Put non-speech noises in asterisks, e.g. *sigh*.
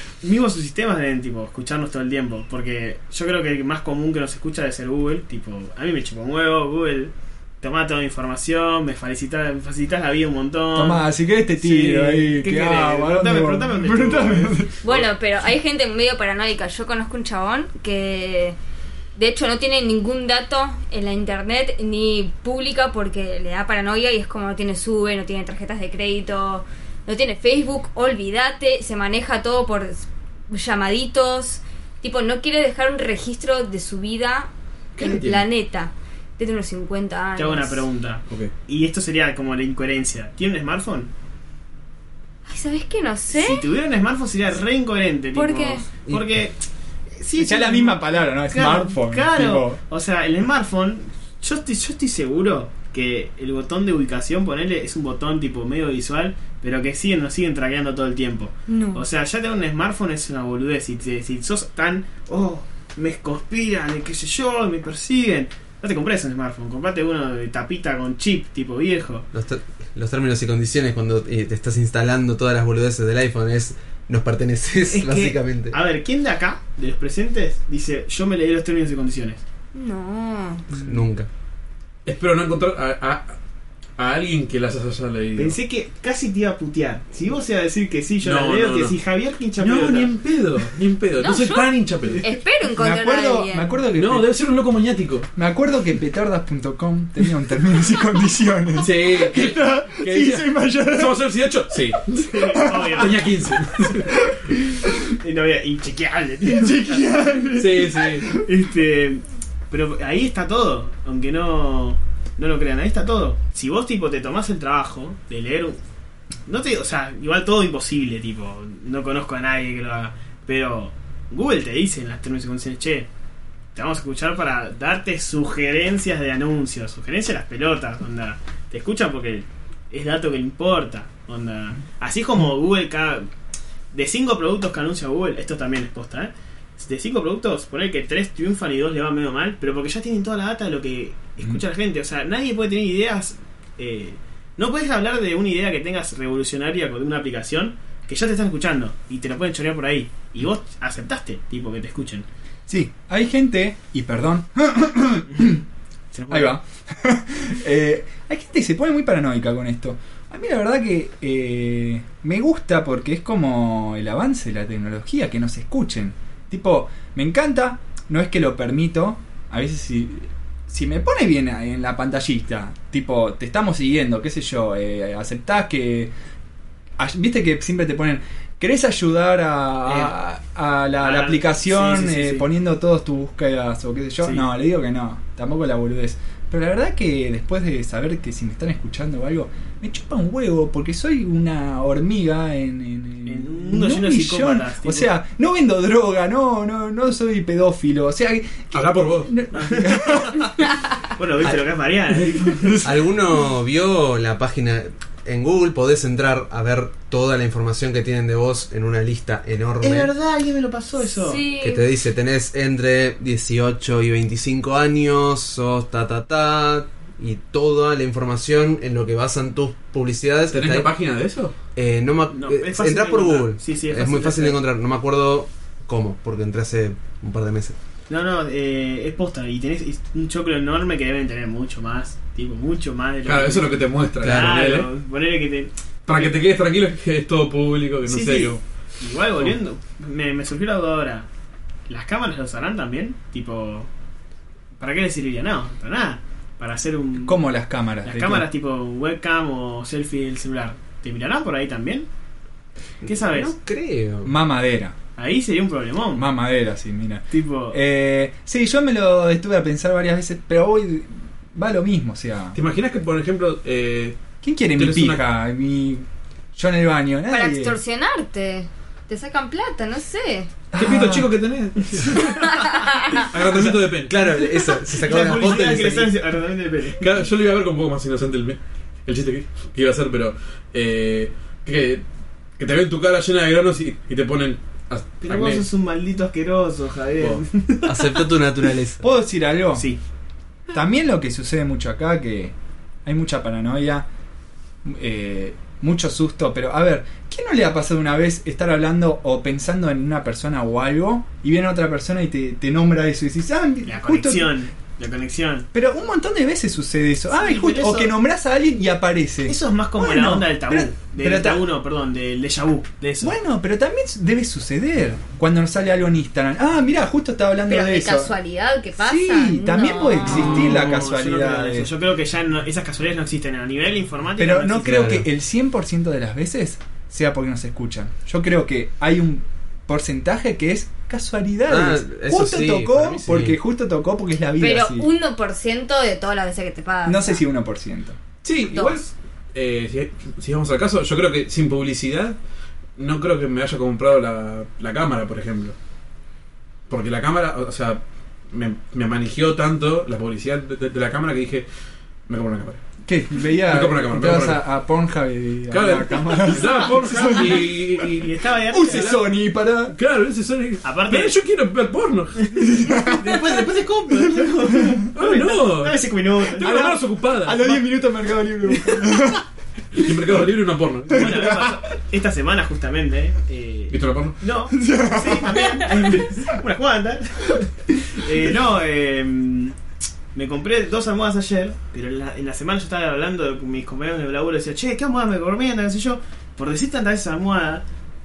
Mismo sus sistemas deben, tipo, escucharnos todo el tiempo. Porque yo creo que el más común que nos escucha debe ser Google. Tipo, a mí me chupa un huevo, Google. Tomá toda mi información, me facilitas, me facilitas la vida un montón. Tomá, si querés te tiro Ah. Sí. ahí. ¿Qué ¿Qué querés? hago? ¿A dónde voy? Preguntame, preguntame dónde Preguntame. Bueno, pero hay gente medio paranoica. Yo conozco un chabón que de hecho no tiene ningún dato en la internet ni pública porque le da paranoia y es como no tiene sube, no tiene tarjetas de crédito, no tiene Facebook, olvídate, se maneja todo por llamaditos, tipo no quiere dejar un registro de su vida ¿Qué en edad el tiene? planeta. Tiene unos 50 años. Te hago una pregunta. Ok. Y esto sería como la incoherencia. ¿Tiene un smartphone? Ay, ¿sabes qué? No sé. Si tuviera un smartphone sería re incoherente. ¿Por tipo, qué? Porque sí, ya sí. la misma palabra, ¿no? Claro, Smartphone. Claro. tipo. O sea, el smartphone, yo estoy, yo estoy seguro que el botón de ubicación, ponerle, es un botón tipo medio visual, pero que siguen, nos siguen traqueando todo el tiempo. No. O sea, ya tener un smartphone es una boludez. Si, te- si sos tan, oh, me conspiran, y qué sé yo, me persiguen. No te compres un smartphone, comprate uno de tapita con chip, tipo viejo. Los, ter- los términos y condiciones cuando eh, te estás instalando todas las boludeces del iPhone es nos perteneces, Es que- Ah. básicamente. A ver, ¿quién de acá, de los presentes, dice, yo me leí los términos y condiciones? No. Nunca. Espero no encontrar a, a, a alguien que las haya leído. Pensé que casi te iba a putear. Si vos ibas a decir que sí, yo No, la leo, no, que no. si Javier Quincha no, *laughs* ni en pedo, ni en pedo. No, Eh, No, soy yo- tan hincha pedo. Espero Me encontrar a acuerdo, alguien. me acuerdo que No, debe ser un loco maniático. me acuerdo que petardas.com tenía un términos *laughs* y condiciones. Sí. ¿Qué, qué decía? mayor. ¿Somos el 18? Sí. Tenía 15. Y no había- inchequeable, tío. Inchequeable. Sí, sí. *laughs* Este, pero ahí está todo, aunque no, no lo crean, ahí está todo. Si vos tipo te tomás el trabajo de leer un- no te, o sea, igual todo imposible, tipo, no conozco a nadie que lo haga, pero Google te dice en las términos y condiciones, che, te vamos a escuchar para darte sugerencias de anuncios, sugerencias de las pelotas, onda, te escucha porque es dato que le importa, onda. Así como Google cada de cinco productos que anuncia Google, esto también es posta, ¿eh? de cinco productos, poner que tres triunfan y dos le van medio mal, pero porque ya tienen toda la data de lo que escucha la gente. O sea, nadie puede tener ideas. eh, no puedes hablar de una idea que tengas revolucionaria con una aplicación que ya te están escuchando y te la pueden chorear por ahí. Y vos aceptaste, tipo, que te escuchen. Sí, hay gente, y perdón, Se nos fue. Ahí va. *laughs* Eh, hay gente que se pone muy paranoica con esto. A mí la verdad que eh, me gusta porque es como el avance de la tecnología, que nos escuchen. Tipo, me encanta, no es que lo permito. A veces si, si me pone bien ahí en la pantallista, tipo, te estamos siguiendo, qué sé yo, eh, aceptás que... ay- Viste que siempre te ponen, ¿querés ayudar a, a- a la, la Ah, aplicación sí, sí, sí, eh, sí. poniendo todas tus búsquedas o qué sé yo? Sí. No, le digo que no, tampoco la boludez. Pero la verdad que después de saber que si me están escuchando o algo, me chupa un huevo porque soy una hormiga en, en, En un mundo lleno de psicópatas, O tipo. sea, no vendo droga, no, no, no soy pedófilo. O sea, que- Habla por vos. no- Ah. Bueno, viste lo que es Mariana. tipo. ¿Alguno vio la página? En Google podés entrar a ver toda la información que tienen de vos en una lista enorme. es verdad, alguien me lo pasó eso. Sí. Que te dice, tenés entre 18 y 25 años, sos ta ta ta, y toda la información en lo que basan tus publicidades. ¿Tenés está la ahí. página de eso? Eh, no me ac- No, eh, es fácil entrás de por encontrar. Google. Sí, sí, es es, fácil muy de fácil de hacer. encontrar. No me acuerdo cómo, porque entré hace un par de meses. No, no, eh, es posta. Y tenés es un choclo enorme que deben tener mucho más. Tipo, mucho más de lo Claro, eso es lo que te muestra. Claro, ponele. ponele que te. Para que te quedes tranquilo que es todo público, que no Sí, sé sí. yo. Igual volviendo, Uh. me, me surgió la duda ahora. ¿Las cámaras lo usarán también? Tipo, ¿para qué les serviría? No, para nada. Para hacer un... como las cámaras. Las de cámaras tipo webcam o selfie del celular. ¿Te mirarán por ahí también? ¿Qué sabes? No creo. que- Mamadera, Ahí sería un problemón. mamadera, sí, mira. tipo, Eh, sí, yo me lo estuve a pensar varias veces, pero hoy va lo mismo, o sea. ¿Te imaginas que, por ejemplo, eh, ¿Quién quiere mi Tenés una- pija? Mi... Yo en el baño, nadie. Para extorsionarte. Te sacan plata, no sé. qué pito chico que tenés? Agrandamiento de pene. Claro, eso, se sacaba la la foto y publicidad que le le salía. sale a través del pene. Claro, yo lo iba a ver con un poco más inocente el, el chiste que, que iba a hacer, pero eh, que, que te ven tu cara llena de granos y, y te ponen. as- Pero acné. vos sos un maldito asqueroso, Javier. Vos. Aceptó *laughs* tu naturaleza. ¿Puedo decir algo? Sí. También lo que sucede mucho acá, que hay mucha paranoia, eh, mucho susto, pero a ver, ¿quién no le ha pasado una vez estar hablando o pensando en una persona o algo y viene otra persona y te, te nombra eso y dices, ah, La justo- conexión. La conexión. Pero un montón de veces sucede eso. Sí, Ay, justo, pero o eso- que nombras a alguien y aparece. Eso es más como Bueno, la onda del tabú. pero- del pero ta- tabú, no, perdón, del déjà vu. De eso. Bueno, pero también debe suceder cuando nos sale algo en Instagram. Ah, mira, justo estaba hablando Pero de de eso. casualidad, ¿qué pasa? Sí, también No. puede existir la Ah, No, yo no casualidad creo en de- eso. Yo creo que ya no- esas casualidades no existen a nivel informático. Pero no existen. creo Claro. que el 100% de las veces sea porque nos escuchan. Yo creo que hay un porcentaje que es casualidades. Ah, eso justo sí, para tocó mí sí. porque justo tocó porque es la vida Pero así. 1% de todas las veces que te pagan. No sé si 1%. Sí, Dos. igual. eh, si, si vamos al caso, yo creo que sin publicidad, no creo que me haya comprado la, la cámara, por ejemplo. Porque la cámara, o sea, me, me manigió tanto la publicidad de, de- de la cámara que dije, me compro *laughs* una cámara. ¿Qué? Veía. Me compro una cámara, me Entrabas compro a, a Pornhub y. Claro, había cámaras. *laughs* estaba Pornhub y, y- Y y- estaba ahí arriba. *laughs* Use Sony para. Claro, ese Sony. Aparte- Pero yo quiero *laughs* ver porno. *laughs* Después, después se compra. después se compra. Ay, *laughs* no. Dame cinco minutos. Tengo las manos ocupadas. A los 10 minutos Mercado Libre. *laughs* Y en Mercado Libre una porno. Bueno, a mí me pasó esta semana justamente. eh, ¿Viste una porno? *laughs* No, sí, también. Unas cuantas. *laughs* Eh, no, eh, me compré dos almohadas ayer, pero en la, en la semana yo estaba hablando de- con mis compañeros de laburo y decía, che, ¿qué almohada me recomiendan? ¿Qué sé yo? Por decir tantas veces almohada,